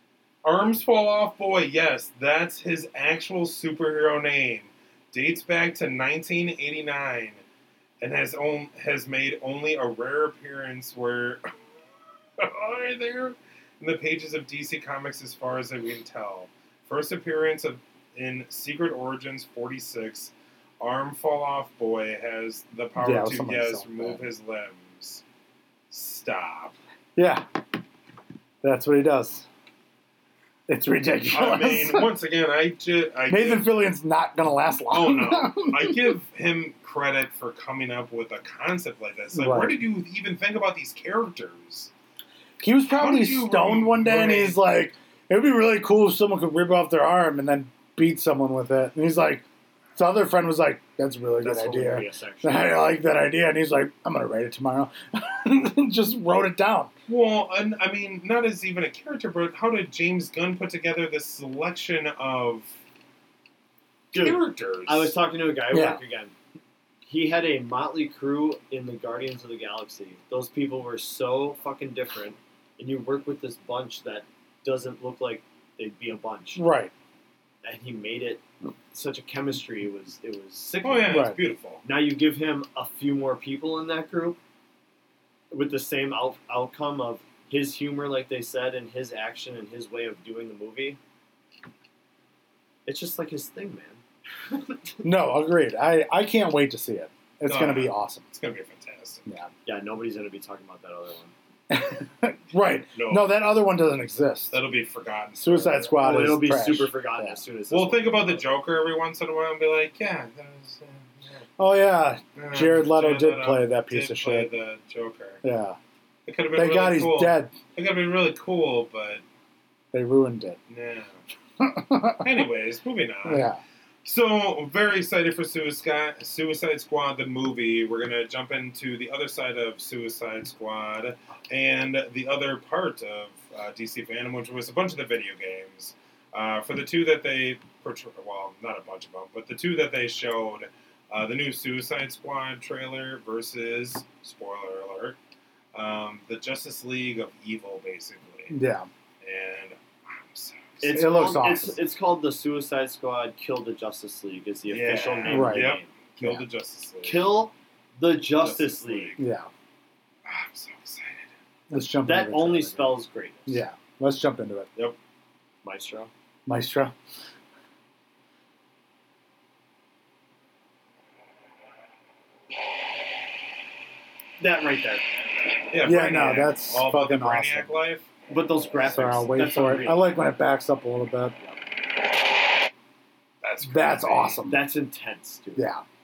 Arms fall off, boy. Yes, that's his actual superhero name. Dates back to 1989, and has on, has made only a rare appearance where are there in the pages of DC Comics, as far as I can tell. First appearance of in Secret Origins 46, Arm Fall Off Boy has the power Yeah, to somebody yes saw remove that. his limbs. Stop. Yeah, that's what he does. It's ridiculous. I mean, once again, I just I Nathan give, Fillion's not gonna last Oh long. no, I give him credit for coming up with a concept like this. Like, where Right. did you even think about these characters? he was How probably did you stoned one day, and remake- he's like, "It'd be really cool if someone could rip off their arm and then beat someone with it." And he's like, his other friend was like, "That's a really That's good idea. hilarious, actually. I like that idea." And he's like, "I'm gonna write it tomorrow." Just wrote it down. Well, and I mean, not as even a character, but how did James Gunn put together this selection of Dude, characters? I was talking to a guy at Yeah. work again. He had a motley crew in the Guardians of the Galaxy. Those people were so fucking different, and you work with this bunch that doesn't look like they'd be a bunch. Right. and he made it such a chemistry. It was it was sick. Oh yeah, Right. it's beautiful. Now you give him a few more people in that group. with the same out- outcome of his humor, like they said, and his action and his way of doing the movie. It's just like his thing, man. No, agreed. I, I can't wait to see it. It's No, going to no. be awesome. Oh, It's gonna be fantastic. yeah, nobody's gonna be talking about that other one. Right. No, No, that other one doesn't exist. that'll be forgotten. Suicide Squad Oh, is it'll be trash. super forgotten Yeah. as soon as. We'll this one think about the comes out. Joker every once in a while and be like, yeah, that was, uh, yeah, Oh, yeah. yeah. Jared Leto did Leto play that piece did of play shit. The Joker. Yeah. It could have been Thank really God he's cool. dead. It could have been really cool, but They ruined it. no. Anyways, moving on. Yeah. So very excited for Suicide Suicide Squad the movie. We're gonna jump into the other side of Suicide Squad and the other part of uh, DC fandom, which was a bunch of the video games. Uh, for the two that they portray, well, not a bunch of them, but the two that they showed, uh, the new Suicide Squad trailer versus spoiler alert, um, the Justice League of Evil, basically. And Yeah. I'm so It's It looks called, It's, awesome. it's called the Suicide Squad. Kill the Justice League is the Yeah, official name. right. Yep. kill Yeah. the Justice League. Kill the Justice League. Yeah. I'm so excited. Let's jump That into the only trailer. spells greatness. Yeah. Let's jump into it. Maestro. Maestro. That right there. Yeah, Yeah, no, that's All about the fucking Brainiac awesome. life. But those graphics. Sorry, I'll wait that's for it. unreal. I like when it backs up a little bit. That's crazy. That's awesome. That's intense, dude. yeah.